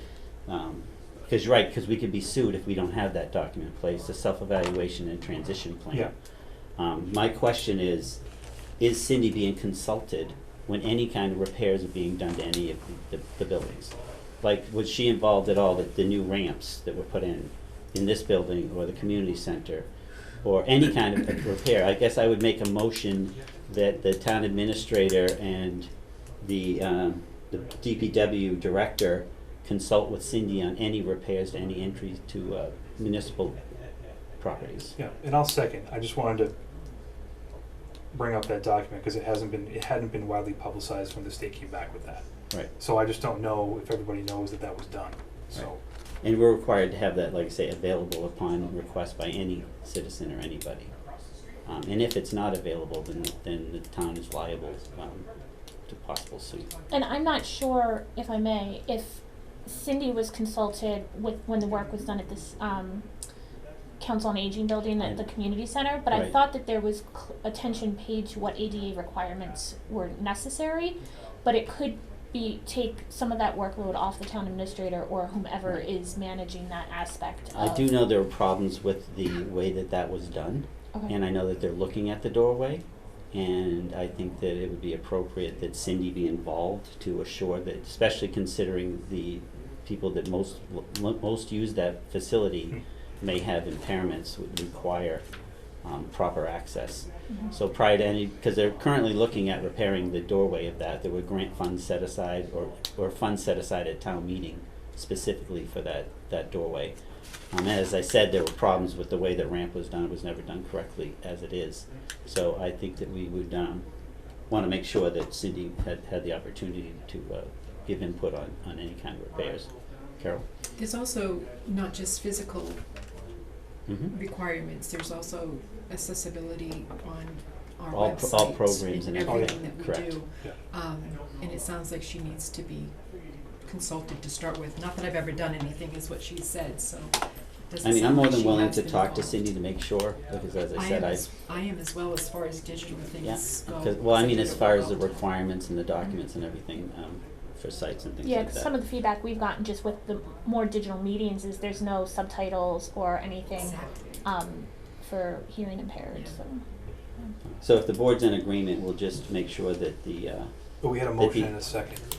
Um, cause you're right, cause we could be sued if we don't have that document in place, the self-evaluation and transition plan. Yeah, Um, my question is, is Cindy being consulted when any kind of repairs are being done to any of the, the buildings? Like, was she involved at all with the new ramps that were put in, in this building or the community center? Or any kind of repair? I guess I would make a motion that the town administrator and the, um, the DPW director consult with Cindy on any repairs to any entries to, uh, municipal properties. yeah, and I'll second, I just wanted to bring up that document, cause it hasn't been, it hadn't been widely publicized when the state came back with that. Right. So I just don't know if everybody knows that that was done, so. And we're required to have that, like I say, available upon request by any citizen or anybody. Um, and if it's not available, then, then the town is liable, um, to possible suit. and I'm not sure, if I may, if Cindy was consulted with, when the work was done at this, um, Council on Aging building at the community center, but I Right. thought that there was cl- attention paid to what ADA requirements were necessary, but it could be, take some of that workload off the town administrator or whomever Right. is managing that aspect I of- do know there were problems with the way that that was done, Okay. and I know that they're looking at the doorway. And I think that it would be appropriate that Cindy be involved to assure that, especially considering the people that most, most use that facility may have impairments would require, um, proper access. Mhm. So prior to any, because they're currently looking at repairing the doorway of that, there were grant funds set aside or, or funds set aside at town meeting specifically for that, that doorway. Um, as I said, there were problems with the way the ramp was done, it was never done correctly as it is. So I think that we would, um, wanna make sure that Cindy had, had the opportunity to, uh, give input on, on any kind of repairs. Carol? there's also not just physical Mm-hmm. requirements, there's also accessibility on our All pro- all programs websites and and everything, everything that we do. correct. Yeah. Um, and it sounds like she needs to be consulted to start with, not that I've ever done anything, is what she said, so it I doesn't mean, I'm sound more like than she willing has to been talk to involved. Cindy to make sure, because as I I said, am I, as, I am as well as far as digital Yeah, things go. because, well, I mean, did as it far as the remote. requirements and the documents and everything, um, for sites and things Yeah, like 'cause some of that. the feedback we've gotten just with the more digital meetings is there's no subtitles or anything, Exactly. um, for hearing impaired, Yeah. so. So if the board's in agreement, we'll just make sure that the, uh, But we had a If he- motion and a second.